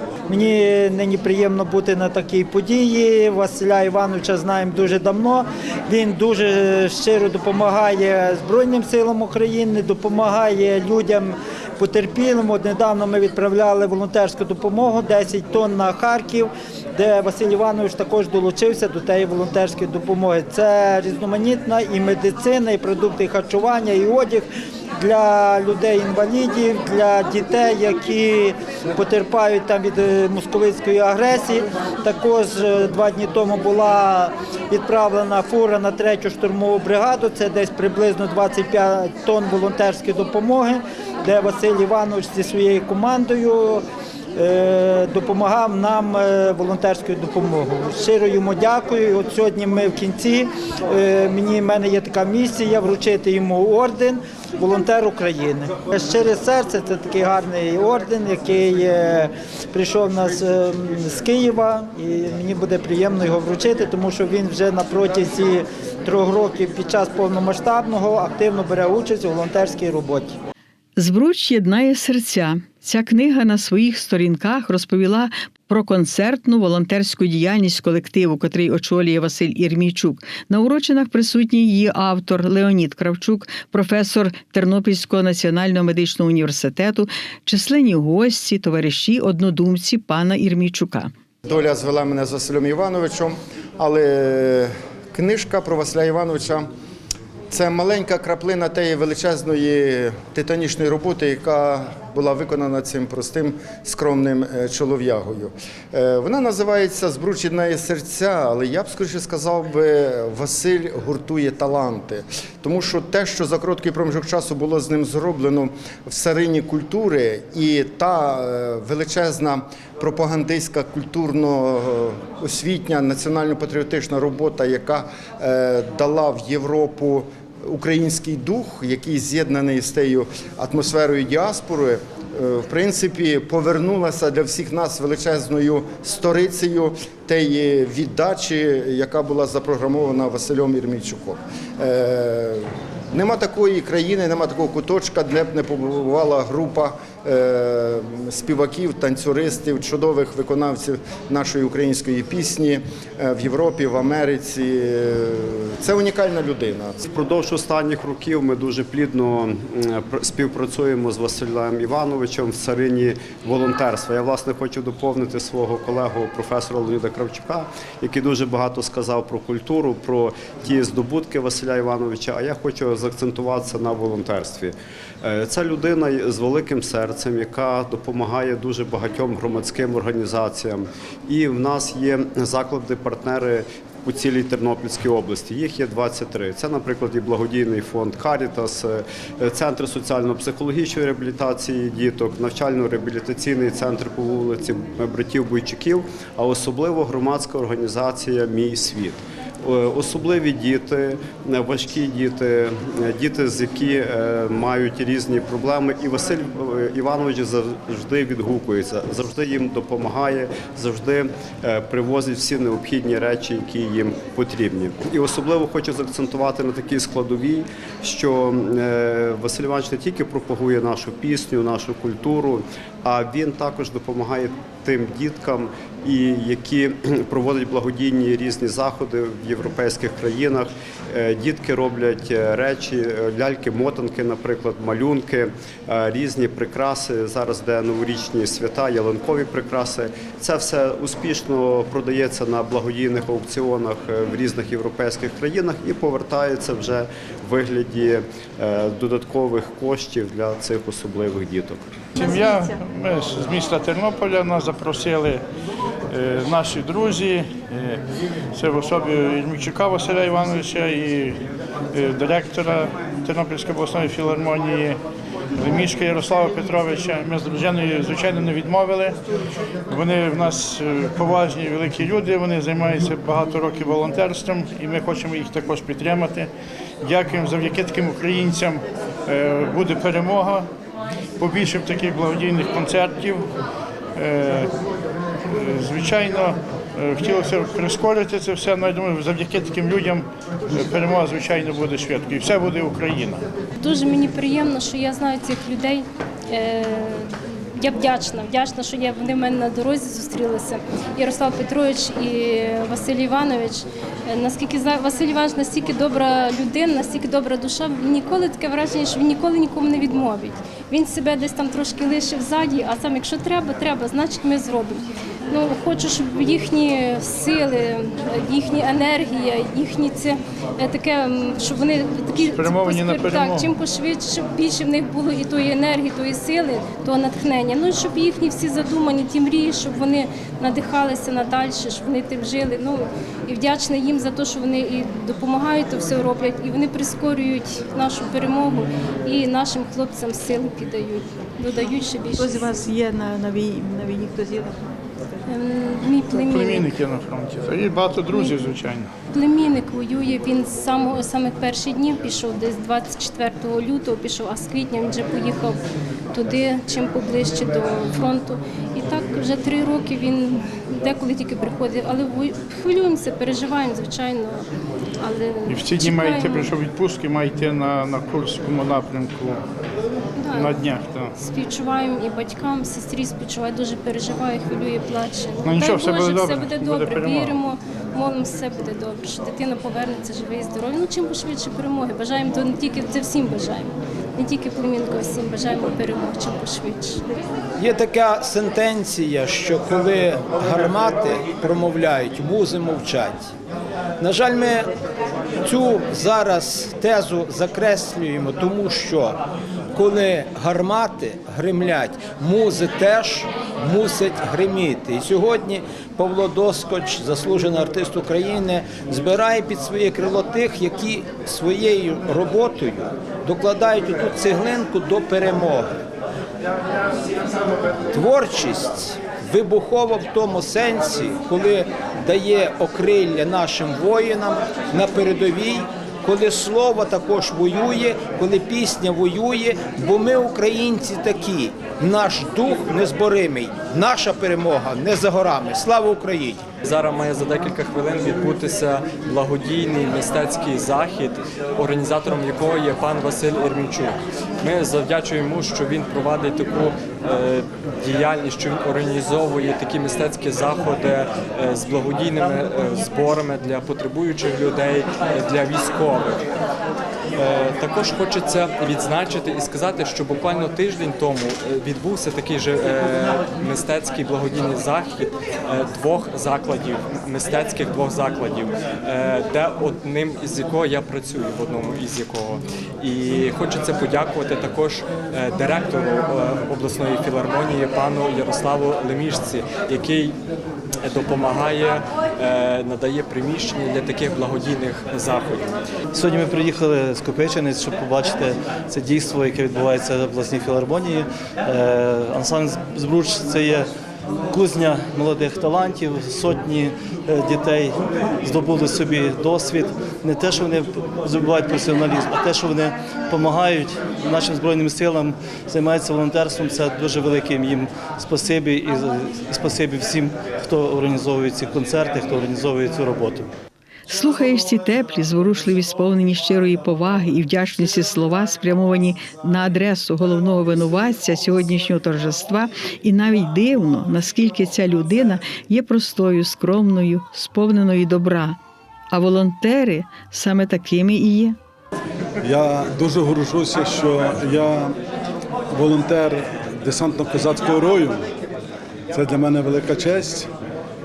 Мені нині приємно бути на такій події. Василя Івановича знаємо дуже давно. Він дуже щиро допомагає Збройним силам України, допомагає людям потерпілим. От недавно ми відправляли волонтерську допомогу 10 тонн на Харків, де Василь Іванович також долучився до тієї волонтерської допомоги. Це різноманітна і медицина, і продукти харчування, і одяг для людей-інвалідів, для дітей, які потерпають там від е, московицької агресії. Також е, два дні тому була відправлена фура на третю штурмову бригаду. Це десь приблизно 25 тонн волонтерської допомоги, де Василь Іванович зі своєю командою. Е, Допомагав нам е, волонтерською допомогою. Щиро йому дякую. От сьогодні ми в кінці. е, Мені в мене є така місія вручити йому орден волонтер України. Щире серце це такий гарний орден, який прийшов нас з Києва, і мені буде приємно його вручити, тому що він вже на протязі трьох років під час повномасштабного активно бере участь у волонтерській роботі. Збруч єднає серця. Ця книга на своїх сторінках розповіла про концертну волонтерську діяльність колективу, котрий очолює Василь Ірмійчук. На урочинах присутній її автор Леонід Кравчук, професор Тернопільського національного медичного університету, численні гості, товариші, однодумці пана Ірмійчука. Доля звела мене з Василем Івановичем, але книжка про Василя Івановича це маленька краплина тієї величезної титанічної роботи, яка була виконана цим простим скромним е, чолов'ягою. Е, Вона називається Збручені серця, але я б скоріше сказав би Василь гуртує таланти. Тому що те, що за короткий проміжок часу було з ним зроблено в царині культури, і та е, величезна пропагандистська культурно е, освітня національно-патріотична робота, яка дала в Європу український дух, який з'єднаний з тією атмосферою діаспори, е, в принципі, повернулася для всіх нас величезною сторицею тієї віддачі, яка була запрограмована Василем Єрмійчуком. Е, Нема такої країни, нема такого куточка, де б не побувала група співаків, танцюристів, чудових виконавців нашої української пісні е, в Європі, в Америці. Е, Це унікальна людина. Впродовж останніх років ми дуже плідно співпрацюємо з Василем Івановичем в царині волонтерства. Я власне хочу доповнити свого колегу професора Леоніда Кравчука, який дуже багато сказав про культуру, про ті здобутки Василя Івановича. А я хочу заакцентуватися на волонтерстві. Е, Це людина з великим серцем, яка допомагає дуже багатьом громадським організаціям. І в нас є заклади-партнери у цілій Тернопільській області. Їх є 23. Це, наприклад, і благодійний фонд Карітас, е, центр соціально-психологічної реабілітації діток, навчально-реабілітаційний центр по вулиці братів Бойчуків, а особливо громадська організація Мій світ. Е, Особливі діти, е, важкі діти, е, діти, з які мають різні проблеми. І Василь Іванович завжди відгукується, завжди їм допомагає, завжди привозить всі необхідні речі, які їм потрібні. І особливо хочу заакцентувати на такій складовій, що Василь Іванович не тільки пропагує нашу пісню, нашу культуру, а він також допомагає тим діткам, і які проводять благодійні різні заходи в європейських країнах. Е, Дітки роблять е, речі, е, ляльки, мотанки, наприклад, малюнки, різні прикраси. Зараз де новорічні свята, ялинкові прикраси. Це все успішно продається на благодійних аукціонах в різних європейських країнах і повертається вже в вигляді додаткових коштів для цих особливих діток. Сім'я, ми з міста Тернополя нас запросили наші друзі. Це в особі Ільмійчука Василя Івановича і е, директора Тернопільської обласної філармонії Лемішка Ярослава Петровича. Ми з дружиною, звичайно, не відмовили. Вони в нас е, поважні, великі люди, вони займаються багато років волонтерством і ми хочемо їх також підтримати. Дякуємо завдяки таким українцям е, буде перемога побільше таких благодійних концертів. Звичайно, хотілося прискорити це все, але я думаю, завдяки таким людям е, перемога, звичайно, буде швидко. І все буде Україна. Дуже мені приємно, що я знаю цих людей. Е, Я вдячна, вдячна, що я, вони в мене на дорозі зустрілися. Ярослав Петрович і Василь Іванович. Е, Наскільки знаю, Василь Іванович настільки добра людина, настільки добра душа. Ніколи таке враження, що він ніколи нікому не відмовить. Він себе десь там трошки лишив ззаді, а сам, якщо треба, треба, значить ми зробимо. Ну, хочу, щоб їхні сили, їхня енергія, їхні це таке, щоб вони такі Спрямовані на перемогу. Так, чим пошвидше, щоб більше в них було і тої енергії, тої сили, того натхнення. Ну і щоб їхні всі задумані, ті мрії, щоб вони надихалися надалі, щоб вони тим жили. Ну і вдячна їм за те, що вони і допомагають, то все роблять, і вони прискорюють нашу перемогу і нашим хлопцям сили піддають, додають ще більше. Хто з вас є на, на, війні, на війні, хто з'їде? Мій племінник. Племінники на фронті. І багато друзів, звичайно. Племінник воює. Він з самого самих перших днів пішов, десь 24 лютого пішов, а з квітня він вже поїхав туди, чим поближче до фронту. І так вже три роки він деколи тільки приходить, але хвилюємося, переживаємо, звичайно. Але І в ці дні має йти, чекаємо. прийшов відпустки, має йти на, на Курському напрямку. На днях. Так. Співчуваємо і батькам, сестрі співчуває, дуже переживає, хвилює, плаче. Ну, нічого, Дай все Боже, буде все добре, буде буде добре. перемога. Віримо, молимося, все буде добре. Що дитина повернеться живий і здоровий. Ну чим швидше перемоги. Бажаємо то не тільки це всім бажаємо. не тільки племінку, всім бажаємо перемог чим пошвидше. Є така сентенція, що коли гармати промовляють, вузи мовчать. На жаль, ми цю зараз тезу закреслюємо, тому що коли гармати гримлять, музи теж мусять гриміти. І сьогодні Павло Доскоч, заслужений артист України, збирає під своє крило тих, які своєю роботою докладають ту цеглинку до перемоги. Творчість вибухова в тому сенсі, коли дає окрилля нашим воїнам на передовій, коли слово також воює, коли пісня воює, бо ми, українці, такі. Наш дух незборимий, наша перемога не за горами. Слава Україні! Зараз має за декілька хвилин відбутися благодійний мистецький захід, організатором якого є пан Василь Ірмінчук. Ми завдячуємо йому, що він провадить таку е, діяльність, що він організовує такі мистецькі заходи е, з благодійними е, зборами для потребуючих людей, для військових. Е, Також хочеться відзначити і сказати, що буквально тиждень тому е, відбувся такий же е, мистецький благодійний захід двох закладів, мистецьких двох закладів, де одним із якого я працюю, в одному із якого. І хочеться подякувати також директору обласної філармонії пану Ярославу Лемішці, який допомагає, е, надає приміщення для таких благодійних заходів. Сьогодні ми приїхали з Копичини, щоб побачити це дійство, яке відбувається в обласній філармонії. Е, Ансамбль Збруч це є кузня молодих талантів, сотні е, дітей здобули собі досвід. Не те, що вони здобувають професіоналізм, а те, що вони допомагають нашим збройним силам, займаються волонтерством. Це дуже велике їм спасибі і, спасибі всім, хто організовує ці концерти, хто організовує цю роботу. Слухаєш ці теплі, зворушливі, сповнені щирої поваги і вдячності слова, спрямовані на адресу головного винуватця сьогоднішнього торжества, і навіть дивно, наскільки ця людина є простою, скромною, сповненою добра. А волонтери саме такими і є. Я дуже горжуся, що я волонтер десантно-козацького рою. Це для мене велика честь.